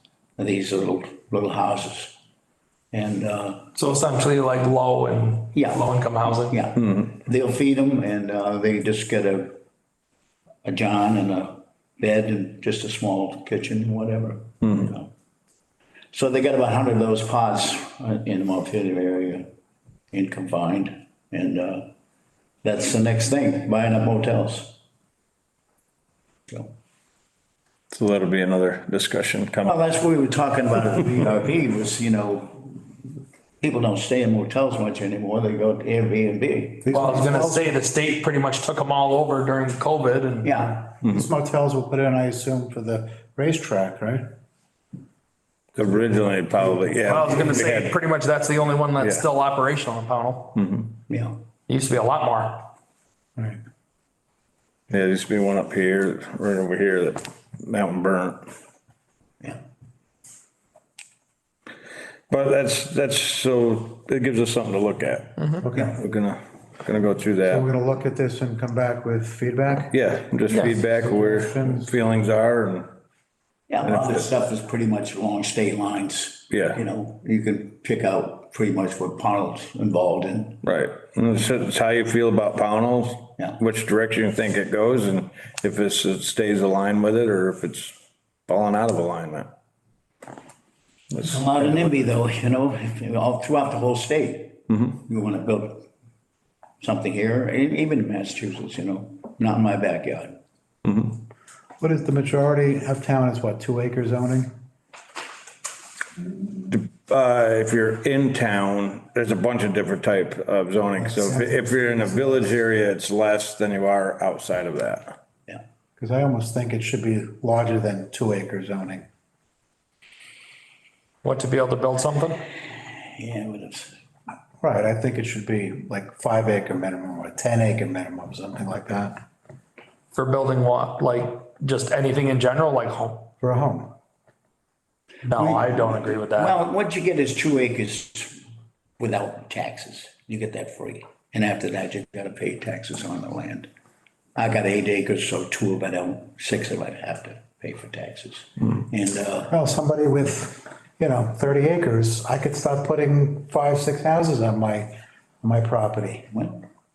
these little, little houses. And, uh, So essentially like low and. Yeah. Low income housing. yeah, they'll feed them and uh, they just get a, a john and a bed and just a small kitchen, and whatever. you know. So they got about 100 of those pods uh, in the Montpelier area in confined. And uh, that's the next thing, buying up hotels. So, So that'll be another discussion coming. Well, that's what we were talking about at the VRP was, you know, people don't stay in motels much anymore. They go to Airbnb. Well, I was gonna say the state pretty much took them all over during COVID and. Yeah. These Mm-hmm. motels will put in, I assume, for the racetrack, right? Originally, probably, yeah. Well, I was gonna They say, had- pretty much that's the only one that's Yeah. still operational in Pownell. Yeah. It Used to be a lot more. Right. Yeah, there used to be one up here, right over here, that mountain burnt. Yeah. But that's, that's, so it gives us something to look at. Mm-hmm. Okay. We're gonna, gonna go through We're that. gonna look at this and come back with feedback. Yeah, just Yes. feedback where feelings are and, Yeah, a lot of this stuff is pretty much along state lines. Yeah. You know, you can pick out pretty much what Pownell's involved in. right. And it's, it's how you feel about Pownell's. Yeah. Which direction you think it goes and if it's, it stays aligned with it or if it's falling out of alignment. A lot of NIMBY though, you know, all throughout the whole state. You want to build something here, e- even in Massachusetts, you know, not in my backyard. What is the majority of town is what, two acre zoning? Uh, if you're in town, there's a bunch of different type of zoning. So if, if you're in a village area, it's less than you are outside of that. Yeah. Because I almost think it should be larger than two acre zoning. What, to be able to build something? Yeah, but it's, Right, I think it should be like five acre minimum or 10 acre minimum, something like that, For building what? Like just anything in general, like home? for a home. No, I don't agree with that. well, what you get is two acres without taxes. You get that free. And after that, you gotta pay taxes on the land. I got eight acres, so two of it, I'll- six of it I have to pay for taxes. And, uh, Well, somebody with, you know, 30 acres, I could start putting five, six houses on my, my property. Well,